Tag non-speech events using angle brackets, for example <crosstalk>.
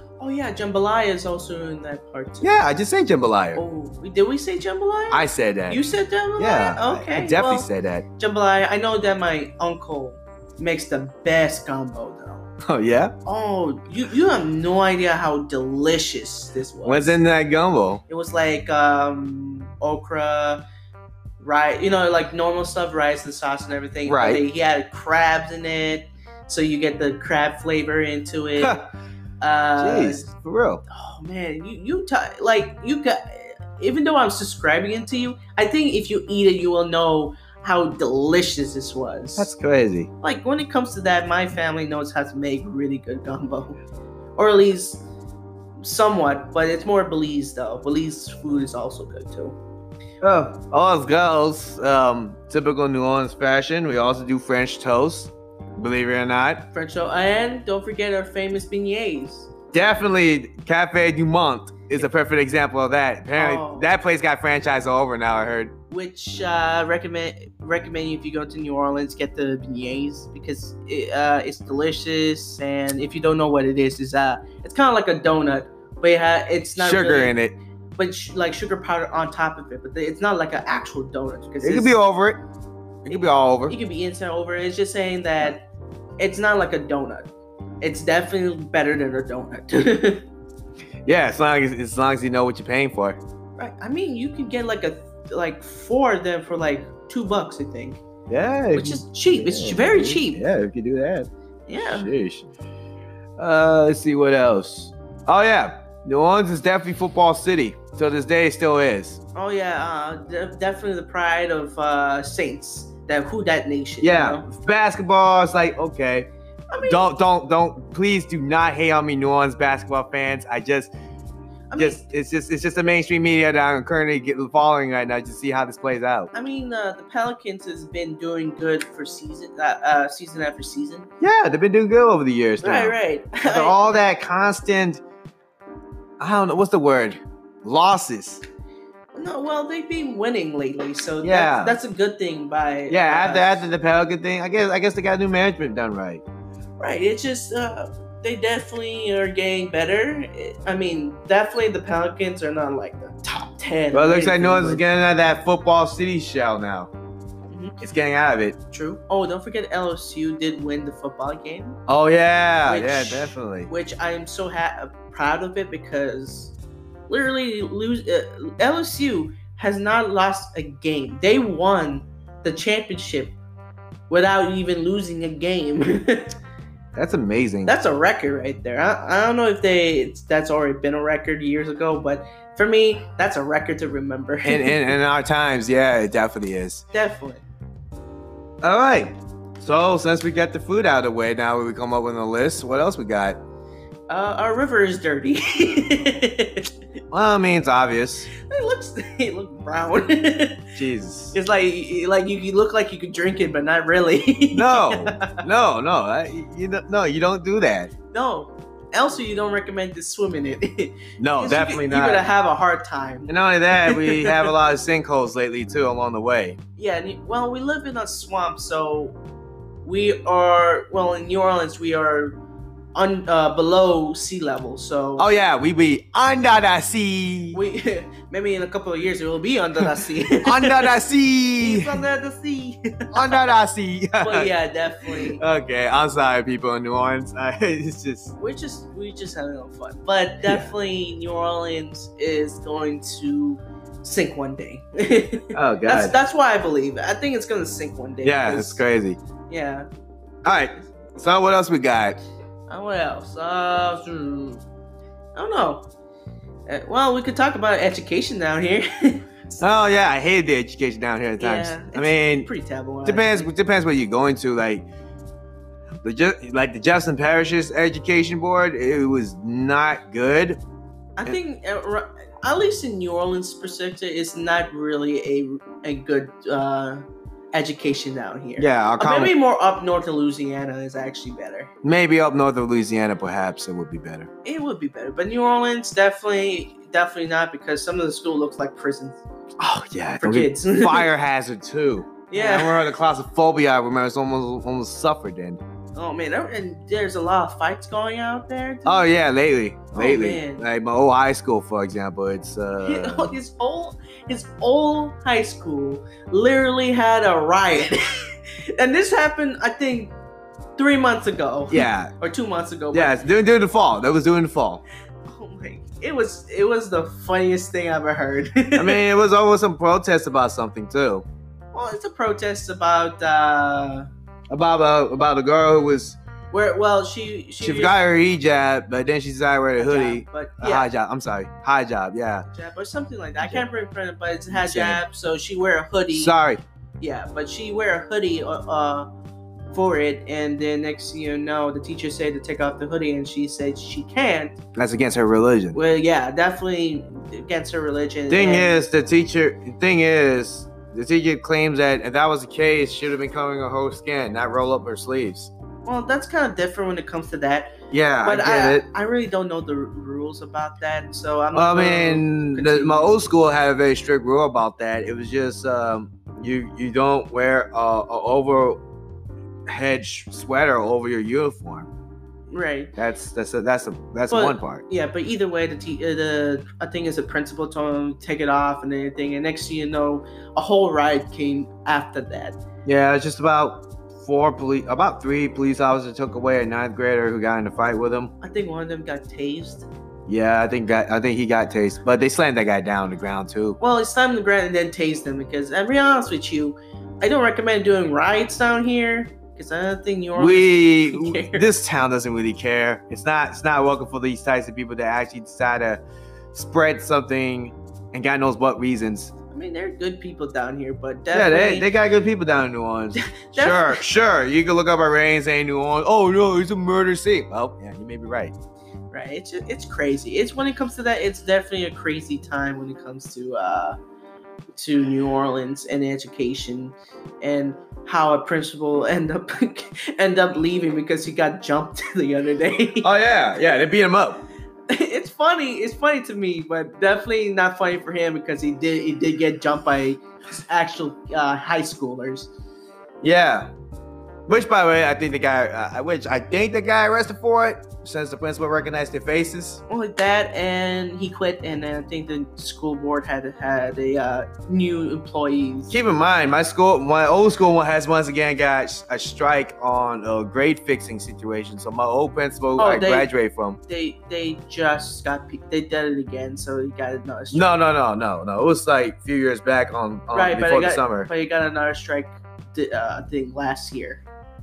oh yeah jambalaya is also in that part too Yeah, I just said jambalaya. Oh, we- did we say jambalaya? I said that. you said jambalaya. yeah, I- Okay. I, definitely well, said that. <laughs> jambalaya. I know that my uncle makes the best gumbo though. Oh yeah, Oh, you you have no idea how delicious this was. what's in that gumbo? <laughs> It was like um okra, rice. You know, like normal stuff, rice and sauce and everything. but Right. they- He had crabs in it, so you get the crab flavor into <laughs> it. uh, Jeez, for real. oh man, you you t- like you got. Even though I'm subscribing it to you, I think if you eat it, you will know how delicious this was. That's crazy. like when it comes to that, my family knows how to make really good gumbo, or at least somewhat. But it's more Belize though. Belize food is also good too. Oh, all us girls, um, typical New Orleans fashion. We also do French toast. Believe it or not, French toast, and don't forget our famous beignets. definitely Cafe Du Monde is a perfect example of that. Apparently, Oh. that place got franchised all over now. I heard. which uh, recommend recommend you if you go to New Orleans get the beignets because it, uh, it's delicious and if you don't know what it is, it's uh it's kind of like a donut, but it ha- it's not sugar really- in it. but sh- like sugar powder on top of it, but it's not like an actual donut because It could it's- be over it. It could be all over. it could be inside over. It's just saying that it's not like a donut. It's definitely better than a donut. <laughs> Yeah, as long as as long as you know what you're paying for. right? I mean, you can get like a like four of them for like two bucks, I think, Yeah, which is cheap. It's very cheap. Yeah, if you do that. yeah. Sheesh. Uh, let's see what else. Oh yeah, New Orleans is definitely football city. To this day, it still is. Oh yeah, uh, de- definitely the pride of uh, Saints. That who that nation? you Yeah, know? basketball. It's like okay, I mean, don't don't don't. Please do not hate on me, New Orleans basketball fans. I just I mean, just it's just it's just the mainstream media that I'm currently get, following right now to see how this plays out. I mean, uh, the Pelicans has been doing good for season, uh, uh, season after season. Yeah, they've been doing good over the years. Right, now. right. After all that constant, I don't know what's the word, losses. <laughs> no, well, they've been winning lately, so Yeah. that's, that's a good thing. By Yeah, uh, after after the Pelican thing, I guess I guess they got new management done right. right, it's just uh, they definitely are getting better. I mean, definitely the Pelicans are not like the top ten. Well, it looks like New Orleans is Anything, getting out of that football city shell now. but- Mhm, It's getting out of it. True. Oh, don't forget LSU did win the football game. Oh yeah, Which- yeah, definitely. which I am so ha- proud of it because literally lose uh, LSU has not lost a game. They won the championship without even losing a game. <laughs> That's amazing. that's a record right there. I, I don't know if they it's, that's already been a record years ago, but for me, that's a record to remember. in, in in our times, yeah, it definitely is. <laughs> Definitely. All right. So since we got the food out of the way, now we come up with a list. What else we got? uh, our river is dirty. <laughs> it Well, I mean, it's obvious. looks <laughs> it looks brown. <laughs> Jesus. it's like like you, you look like you could drink it, but not really. <laughs> No, no, no. I, you don't, no, you don't do that. no. Also, you don't recommend to swim <laughs> in it. No, 'Cause definitely you, could- You're gonna not. have a hard time. And not only that, we have a lot of sinkholes lately too along the way. Yeah. and you- Well, we live in a swamp, so we are. Well, in New Orleans, we are un, uh, below sea level. So Oh yeah, we be under the sea, we <laughs> maybe in a couple of years it will be under the sea. <laughs> under the sea, It's under the <laughs> sea. under the sea. <laughs> but yeah, definitely. Okay, I'm sorry, people in New Orleans. <laughs> I, it's just We're just we just having a little fun, but definitely New Orleans is going to sink one day. <laughs> oh god. that's that's why I believe. I think it's gonna sink one day. yeah, 'cause- it's crazy. Yeah. All right, so what else we got? Uh, what else? Uh, hmm, I don't know. Uh, well, we could talk about education down here. <laughs> Oh yeah, I hated the education down here at times. Yeah, I mean, Pretty taboo. depends depends where you're going to. Like the Ju- like the Justin Parish's education board, it was not good. I think uh, ri- at least in New Orleans perspective, it's not really a a good uh, education down here. Yeah, our Uh, common, maybe maybe, more up north of Louisiana is actually better. up north of Louisiana, perhaps it would be better. It would be better, but New Orleans definitely, definitely not because some of the school looks like prisons Oh yeah, for don't get- kids. <laughs> fire hazard too. I yeah. remember the claustrophobia. I remember it's almost almost suffered then. Oh man, there- and there's a lot of fights going out there. <laughs> Oh yeah, lately, Oh, lately, man. oh. like my old high school, for example, <laughs> it's uh, his whole his old high school literally had a riot, <laughs> and this happened I think three months ago. yeah, <laughs> or two months ago. but- yeah, it's during, during the fall. That was during the fall. <laughs> Oh my! It was it was the funniest thing I've ever heard. <laughs> I mean, it was always some protest about something too, well, it's a protest about uh, about a, about a girl who was where well she she, she forgot her hijab, but then she decided to wear a hoodie, but a yeah, hijab. I'm sorry, hijab. Yeah, hijab or something like that. I can't remember, but it's Hijab. hijab. So she wear a hoodie. sorry. Yeah, but she wear a hoodie uh, uh for it, and then next thing you know, the teacher said to take off the hoodie, and she said she can't. That's against her religion. Well, yeah, definitely against her religion. Thing and- is, the teacher. Thing is, the teacher claims that if that was the case, she would have been covering her whole skin, not roll up her sleeves. well, that's kind of different when it comes to that. Yeah, but I get I, it. I really don't know the r- rules about that, so I'm. Well, not I gonna- mean, the, my old school had a very strict rule about that. It was just um, you you don't wear a, a overhead sh- sweater over your uniform. right? That's that's a, that's a, that's But- one part. Yeah, but either way, the te- uh, the I think it's the principal told him to take it off and everything, and next thing you know, a whole riot came after that. Yeah, it's just about four police, about three police officers took away a ninth grader who got in a fight with him. I think one of them got tased. Yeah, I think that I think he got tased, but they slammed that guy down to the ground too. Well, it's time to grant and then tase them because I'm be honest with you, I don't recommend doing riots down here because I don't think New Orleans. We Doesn't care. this town doesn't really care. It's not it's not welcome for these types of people to actually decide to spread something and God knows what reasons. I mean, there are good people down here, but Yeah, definitely, they, they got good people down in <laughs> New Orleans. sure, Definitely. sure. You can look up our ratings saying New Orleans. Oh no, it's a murder scene. Well, yeah, you may be right. right? It's ju- it's crazy. It's when it comes to that, it's definitely a crazy time when it comes to uh, to New Orleans and education and how a principal end up <laughs> end up leaving because he got jumped <laughs> the other day. Oh yeah, yeah, they beat him up. it's funny. It's funny to me, but definitely not funny for him because he did he did get jumped by actual uh, high schoolers. Yeah. Which, by the way, I think the guy, uh, which I think the guy arrested for it, since the principal recognized their faces. Only that, and he quit. And then I think the school board had had a uh, new employees. Keep in mind, my school, my old school one has once again got a strike on a grade fixing situation. So my old principal Oh, I they- graduated from. they they just got pe- they did it again, so he got another strike. No, no, no, no, no. It was like a few years back on, on Right, but before I the got- summer. but he got another strike th- uh, thing last year